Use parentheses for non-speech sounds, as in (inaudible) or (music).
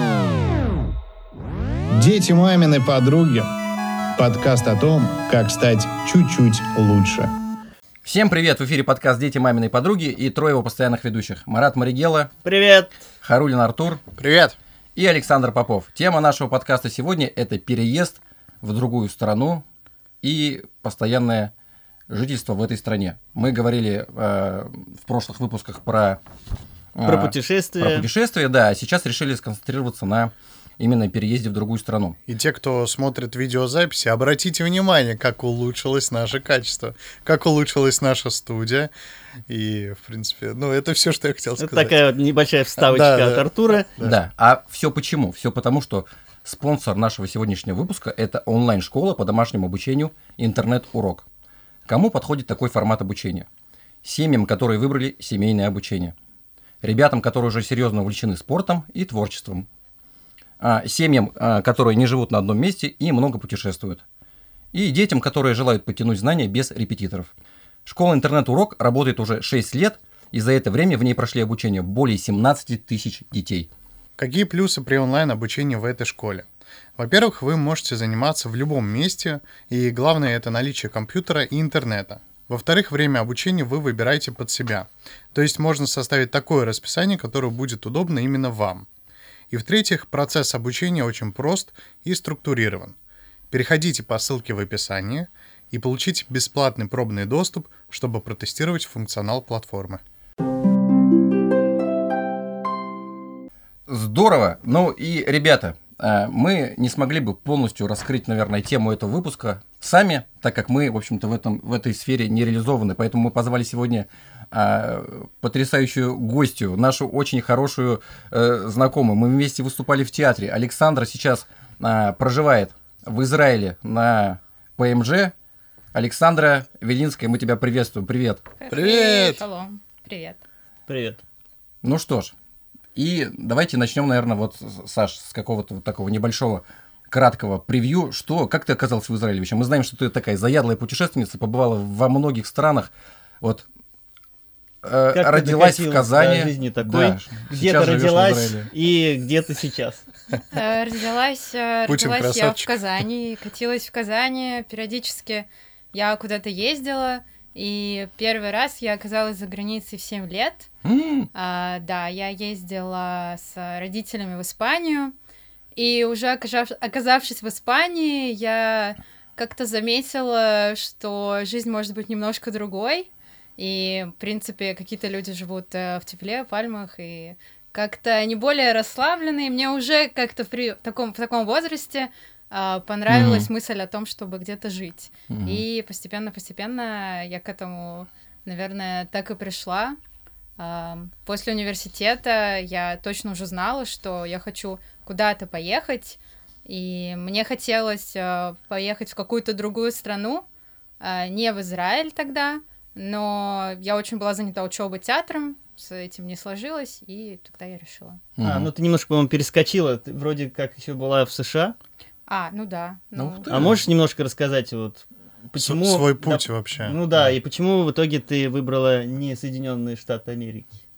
он живет. Дети мамины подруги. Подкаст о том, как стать чуть-чуть лучше. Всем привет! В эфире подкаст «Дети маминой подруги» и трое его постоянных ведущих. Марат Маригела, Привет. Харулин Артур Привет. и Александр Попов. Тема нашего подкаста сегодня – это переезд в другую страну и постоянное жительство в этой стране. Мы говорили э, в прошлых выпусках про, э, Про путешествие. про путешествия, да, а сейчас решили сконцентрироваться на именно переезде в другую страну. И те, кто смотрит видеозаписи, обратите внимание, как улучшилось наше качество, как улучшилась наша студия. И, в принципе, ну, это все, что я хотел Это сказать. такая вот небольшая вставочка Да, да. от Артура. Да. А все почему? Все потому, что спонсор нашего сегодняшнего выпуска – это онлайн-школа по домашнему обучению «Интернет-урок». Кому подходит такой формат обучения? Семьям, которые выбрали семейное обучение. Ребятам, которые уже серьезно увлечены спортом и творчеством. А, Семьям, а, которые не живут на одном месте и много путешествуют. И детям, которые желают подтянуть знания без репетиторов. Школа «Интернет-урок» работает уже 6 лет, и за это время в ней прошли обучение более 17 тысяч детей. Какие плюсы при онлайн-обучении в этой школе? Во-первых, вы можете заниматься в любом месте, и главное это наличие компьютера и интернета. Во-вторых, время обучения вы выбираете под себя. То есть можно составить такое расписание, которое будет удобно именно вам. И в-третьих, процесс обучения очень прост и структурирован. Переходите по ссылке в описании и получите бесплатный пробный доступ, чтобы протестировать функционал платформы. Здорово. Ну и, ребята, э, мы не смогли бы полностью раскрыть, наверное, тему этого выпуска сами, так как мы, в общем-то, в, этом, в этой сфере не реализованы. Поэтому мы позвали сегодня э, потрясающую гостью, нашу очень хорошую э, знакомую. Мы вместе выступали в театре. Александра сейчас э, проживает в Израиле на ПМЖ. Александра Велинская, мы тебя приветствуем. Привет. Привет! Алло. (laughs) Привет. Привет. Ну что ж, и давайте начнем, наверное, вот, Саш, с какого-то вот такого небольшого краткого превью. Что, как ты оказался в Израиле вообще? Мы знаем, что ты такая заядлая путешественница, побывала во многих странах. Вот э, Как ты родилась в докатилась Казани. до жизни такой, Да, где сейчас ты живешь в родилась Израиле. и где ты сейчас. Э, Родилась, э, Путин родилась я в красавчик. Казани, катилась в Казани периодически. Я куда-то ездила, и первый раз я оказалась за границей в 7 лет. М, А, да, я ездила с родителями в Испанию, и уже окажав- оказавшись в Испании, я как-то заметила, что жизнь может быть немножко другой, и, в принципе, какие-то люди живут э, в тепле, пальмах, и как-то не более расслабленные. Мне уже как-то при таком, в таком возрасте а, понравилась мысль о том, чтобы где-то жить. мгм. И постепенно-постепенно я к этому, наверное, так и пришла. Ам, После университета я точно уже знала, что я хочу куда-то поехать, и мне хотелось э, поехать в какую-то другую страну, э, не в Израиль тогда, но я очень была занята учебой театром, с этим не сложилось, и тогда я решила. Мгм. А, ну ты немножко, по-моему, перескочила. Ты вроде как еще была в США. А, ну да. Ну, Ну, ух ты. А можешь немножко рассказать вот почему... С- свой да, путь вообще. Ну да, и почему в итоге ты выбрала не Соединенные Штаты Америки?